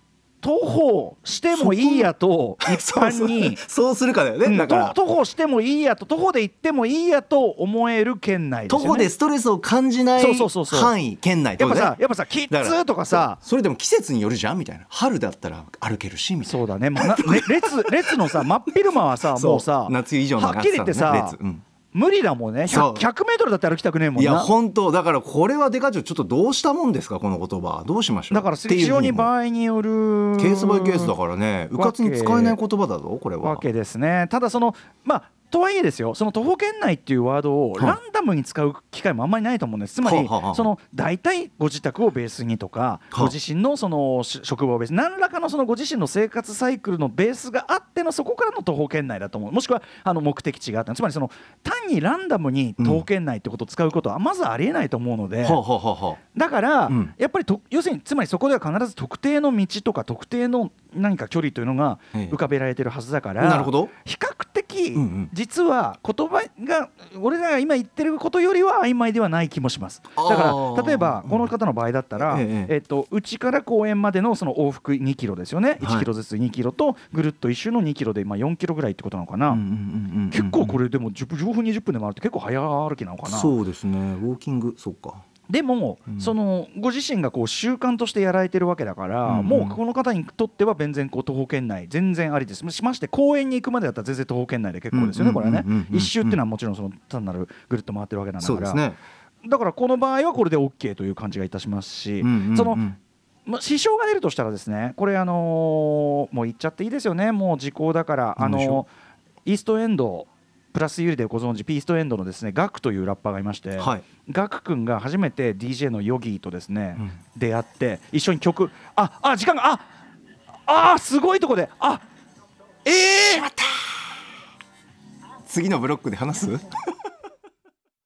東宝してもいいやと一般にそうそうするかだよね、うんだからと徒歩してもいいやと徒歩で行ってもいいやと思える圏内です徒よね歩でストレスを感じないそうそうそうそう範囲圏内ってやっこぱとださねやっぱさキだッからズとかさそれでも季節によるじゃんみたいな春だったら歩けるしみたいなそうだね,、まあ、なね列列のさ真っ昼間はさそうもうさ夏以上のはっきり言って暑ささ、のね無理だもんねそ 100, う100メートルだって歩きたくねえもんいやな本当だからこれはデカ長ちょっとどうしたもんですかこの言葉どうしましょうだからっていう非常にふう思う場合によるケースバイケースだからねうかつに使えない言葉だぞこれわはけですねただそのまあとはいえですよその徒歩圏内っていうワードをはいランダムに使う機会もあんまりないと思うんですつまはりあはあはあその大体ご自宅をベースにとかはあご自身のそのし職場をベースに何らかのそのご自身の生活サイクルのベースがあってのそこからの徒歩圏内だと思うもしくはあの目的地があったつまりその単にランダムに徒歩圏内ってことを使うことはまずありえないと思うので、はあはあはあはあだから、うんやっぱりと要するにつまりそこでは必ず特定の道とか特定の何か距離というのがええ浮かべられてるはずだから、なるほど比較的、うんうん実は言葉が俺らが今言ってることよりは曖昧ではない気もしますあーだから例えばこの方の場合だったら、えええっとうちから公園までのその往復2キロですよね、はい1キロずつ2キロとぐるっと一周の2キロで、まあ、4キロぐらいってことなのかな、うんうんうんうん結構これでも10分15分20分で回るって結構早歩きなのかな。そうですねウォーキングそうかでも、うんそのご自身がこう習慣としてやられてるわけだから、うんうんもうこの方にとっては全然こう徒歩圏内全然ありですしまして公園に行くまでだったら全然徒歩圏内で結構ですよね、うんうんこれはうんうんうんねうん一周っていうのはもちろんその単なるぐるっと回ってるわけなんだかそらうですねだからこの場合はこれで OK という感じがいたしますし、うんうんうんそのまあ、支障が出るとしたらですねこれあのーもう言っちゃっていいですよねもう時効だからあ何でしのょーイーストエンドプラスユリでご存知ピーストエンドのですねガクというラッパーがいまして、はいガク君が初めて DJ のヨギーとですね、うん出会って一緒に曲ああ時間がああーすごいとこであええ次のブロックで話す